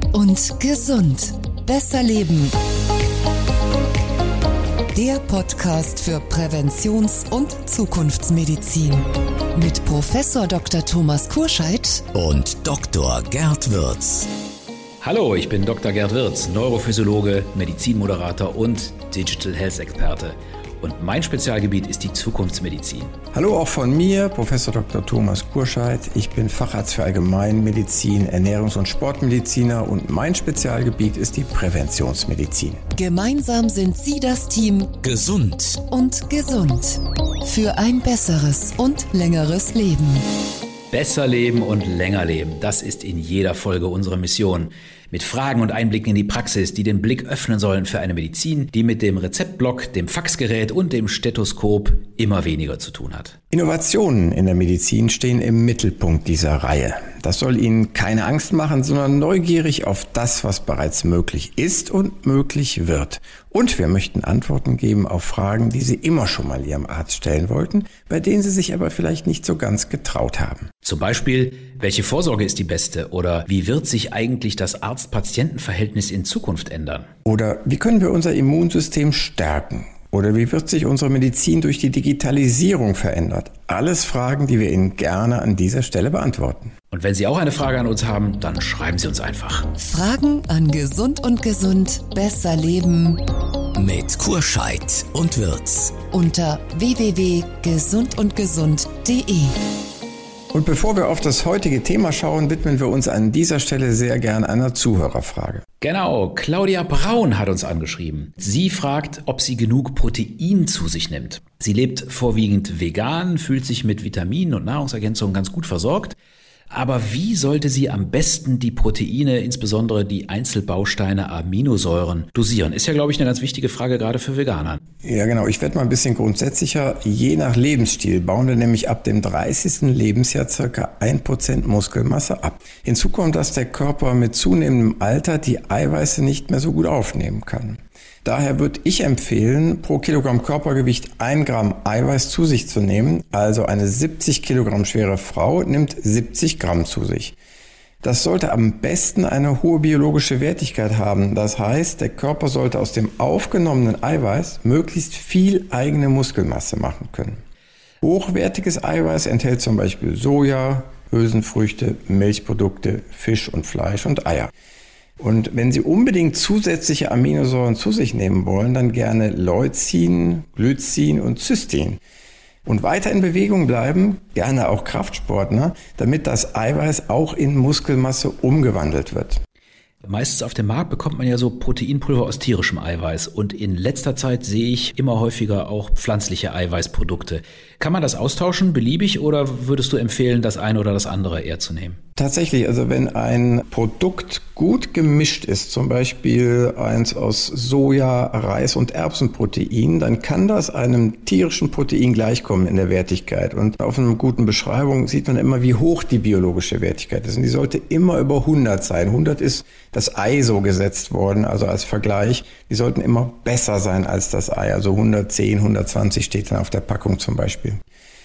Und gesund. Besser leben. Der Podcast für Präventions- und Zukunftsmedizin. Mit Professor Dr. Thomas Kurscheid Und Dr. Gerd Würz. Hallo, ich bin Dr. Gerd Wirz, Neurophysiologe, Medizinmoderator und Digital Health Experte. Und mein Spezialgebiet ist die Zukunftsmedizin. Hallo auch von mir, Professor Dr. Thomas Kurscheid. Ich bin Facharzt für Allgemeinmedizin, Ernährungs- und Sportmediziner und mein Spezialgebiet ist die Präventionsmedizin. Gemeinsam sind Sie das Team Gesund. und gesund. Für ein besseres und längeres Leben. Besser leben und länger leben, das ist in jeder Folge unsere Mission. Mit Fragen und Einblicken in die Praxis, die den Blick öffnen sollen für eine Medizin, die mit dem Rezeptblock, dem Faxgerät und dem Stethoskop immer weniger zu tun hat. Innovationen in der Medizin stehen im Mittelpunkt dieser Reihe. Das soll Ihnen keine Angst machen, sondern neugierig auf das, was bereits möglich ist und möglich wird. Und wir möchten Antworten geben auf Fragen, die Sie immer schon mal Ihrem Arzt stellen wollten, bei denen Sie sich aber vielleicht nicht so ganz getraut haben. Zum Beispiel, welche Vorsorge ist die beste oder wie wird sich eigentlich das Arzt-Patienten-Verhältnis in Zukunft ändern? Oder wie können wir unser Immunsystem stärken? Oder wie wird sich unsere Medizin durch die Digitalisierung verändert? Alles Fragen, die wir Ihnen gerne an dieser Stelle beantworten. Und wenn Sie auch eine Frage an uns haben, dann schreiben Sie uns einfach. Fragen an Gesund und Gesund. Besser leben. Mit Kurscheid und Würz. Unter www.gesundundgesund.de. Und bevor wir auf das heutige Thema schauen, widmen wir uns an dieser Stelle sehr gern einer Zuhörerfrage. Genau, Claudia Braun hat uns angeschrieben. Sie fragt, ob sie genug Protein zu sich nimmt. Sie lebt vorwiegend vegan, fühlt sich mit Vitaminen und Nahrungsergänzungen ganz gut versorgt. Aber wie sollte sie am besten die Proteine, insbesondere die Einzelbausteine Aminosäuren, dosieren? Ist ja, glaube ich, eine ganz wichtige Frage gerade für Veganer. Ja, genau. Ich werde mal ein bisschen grundsätzlicher. Je nach Lebensstil bauen wir nämlich ab dem 30. Lebensjahr circa 1% Muskelmasse ab. Hinzu kommt, dass der Körper mit zunehmendem Alter die Eiweiße nicht mehr so gut aufnehmen kann. Daher würde ich empfehlen, pro Kilogramm Körpergewicht ein Gramm Eiweiß zu sich zu nehmen. Also eine 70 Kilogramm schwere Frau nimmt 70 Gramm zu sich. Das sollte am besten eine hohe biologische Wertigkeit haben. Das heißt, der Körper sollte aus dem aufgenommenen Eiweiß möglichst viel eigene Muskelmasse machen können. Hochwertiges Eiweiß enthält zum Beispiel Soja, Hülsenfrüchte, Milchprodukte, Fisch und Fleisch und Eier. Und wenn Sie unbedingt zusätzliche Aminosäuren zu sich nehmen wollen, dann gerne Leucin, Glycin und Cystin. Und weiter in Bewegung bleiben, gerne auch Kraftsportler, damit das Eiweiß auch in Muskelmasse umgewandelt wird. Meistens auf dem Markt bekommt man ja so Proteinpulver aus tierischem Eiweiß und in letzter Zeit sehe ich immer häufiger auch pflanzliche Eiweißprodukte. Kann man das austauschen, beliebig, oder würdest du empfehlen, das eine oder das andere eher zu nehmen? Tatsächlich, also wenn ein Produkt gut gemischt ist, zum Beispiel eins aus Soja, Reis und Erbsenprotein, dann kann das einem tierischen Protein gleichkommen in der Wertigkeit. Und auf einer guten Beschreibung sieht man immer, wie hoch die biologische Wertigkeit ist. Und die sollte immer über 100 sein. 100 ist das Ei so gesetzt worden, also als Vergleich. Die sollten immer besser sein als das Ei. Also 110, 120 steht dann auf der Packung zum Beispiel.